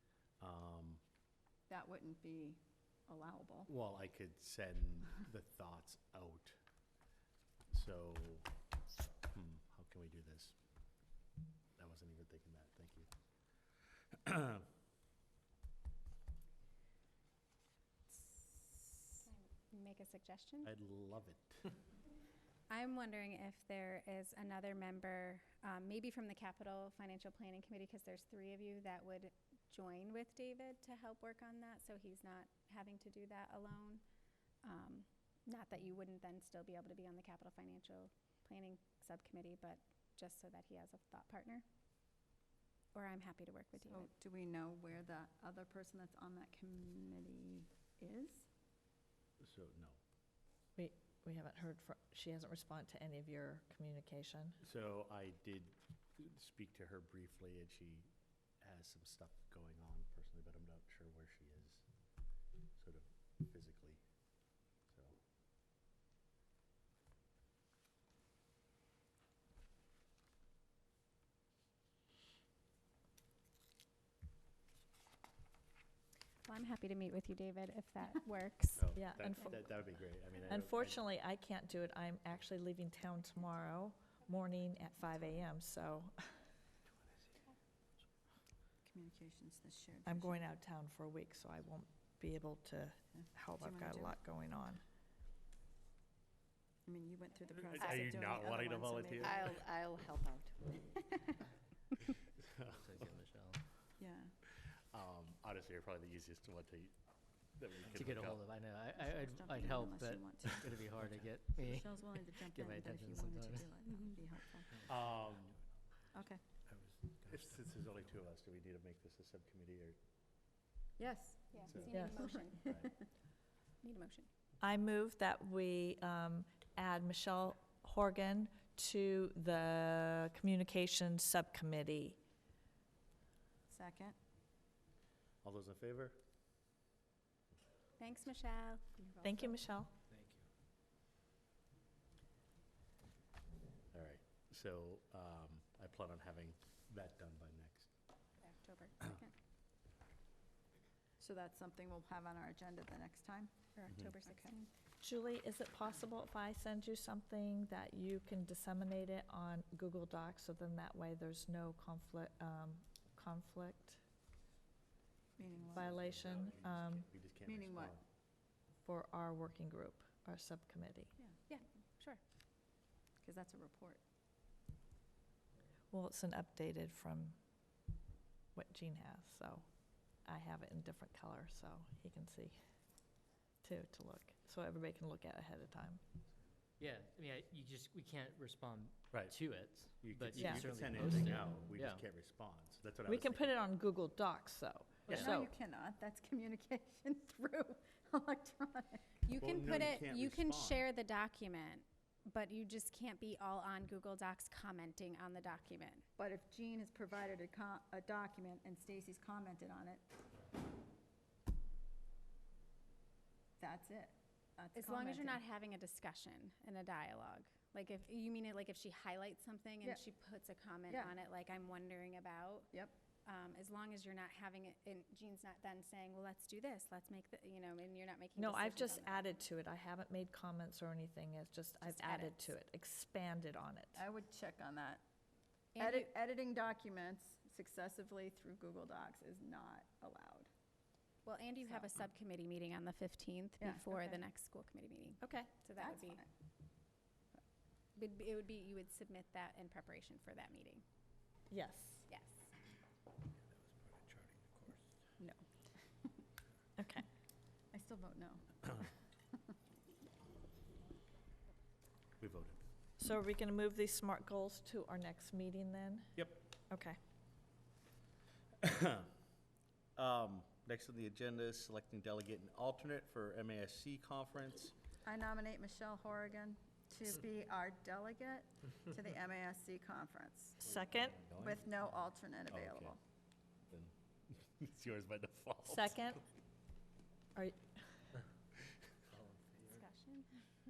That wouldn't be allowable. Well, I could send the thoughts out. So, hmm, how can we do this? I wasn't even thinking that, thank you. Can I Make a suggestion? I'd love it. I'm wondering if there is another member, um, maybe from the Capital Financial Planning Committee, because there's three of you that would join with David to help work on that, so he's not having to do that alone. Um, Not that you wouldn't then still be able to be on the Capital Financial Planning Subcommittee, but just so that he has a thought partner. Or I'm happy to work with So David. do we know where the other person that's on that committee is? So, no. We, we haven't heard from, she hasn't responded to any of your communication. So I did speak to her briefly, and she has some stuff going on personally, but I'm not sure where she is, sort of physically, so. Well, I'm happy to meet with you, David, if that works. so Yeah, Oh, that- unfor- That, that would be great, I mean. I don't- I- Unfortunately, I can't do it. I'm actually leaving town tomorrow morning at 5 AM, so Communications, the shared. I'm vision. going out of town for a week, so I won't be able to Yeah. help. Do you I've wanna got a do it? lot going on. I mean, you went through the Are process. you of doing not the other wanting to one, so maybe- volunteer? I'll, I'll help out. Yeah. Um, honestly, you're probably the easiest one to, that we could. to get a hook up. hold of. I know, I, I- Stop I'd, I'd you help, unless you but want to. it's gonna be hard to get me. Michelle's willing to jump Get in, my but if you attention wanted to do it, sometimes. that would be helpful. Um, Okay. if- since there's only two of us, do we need to make this a subcommittee or? Yes. Yeah, So- so you need a Yes. motion, Right. need a motion. I move that we um, add Michelle Horgan to the Communications Subcommittee. Second. All those in favor? Thanks, Michelle. Thank you, Michelle. All right, so, um, I plan on having that done by next. October 2nd, So that's something we'll have on our agenda the next time? or October Mm-hmm. Okay. 16th. Julie, is it possible if I send you something that you can disseminate it on Google Docs, so then that way there's no conflict, um, conflict Meaning what? We violation, just um, can't- we just can't Meaning what? respond. for our working group, our subcommittee? Yeah, Yeah, sure. because that's a report. Well, it's an updated from what Gene has, so I have it in different color, so he can see too, to look, so everybody can look at ahead of time. Yeah, I mean, I- you just, we can't respond Right. to it, You could, but you you can could send certainly anything post out, it. we Yeah. just can't respond, so that's what I We was can put thinking. it on Google Docs, though. Yeah. No, So- you cannot. That's communication through electronic. You Well, can no, put you it, can't you can respond. share the document, but you just can't be all on Google Docs commenting on the document. But if Jean has provided a co, a document and Stacy's commented on it, that's it. That's As long as you're not commenting. having a discussion and a dialogue. Like if, you mean it like if she highlights something Yeah. and she puts a comment Yeah. on it, like I'm wondering about? Yep. Um, As long as you're not having it, and Jean's not then saying, well, let's do this, let's make the, you know, and you're not making No, I've decisions just on that. added to it. I haven't made comments or anything. It's just, Oh, I've Just added edits. to it, expanded on it. I would check on that. And Edit, editing documents successively through Google Docs is not allowed. Well, and you have a subcommittee meeting on the 15th Yeah, before okay. the next school committee meeting. Okay. So that would That's be, fine. would be- it would be, you would submit that in preparation for that meeting. Yes, Yes. No, okay. I still vote no. We voted. So are we going to move these SMART goals to our next meeting then? Yep. Okay. Um, next on the agenda is selecting delegate and alternate for MASC conference. I nominate Michelle Horrigan to be our delegate to the MASC conference Second, with no alternate Oh, okay. available. Then It's yours by default. second. Are, y- Discussion?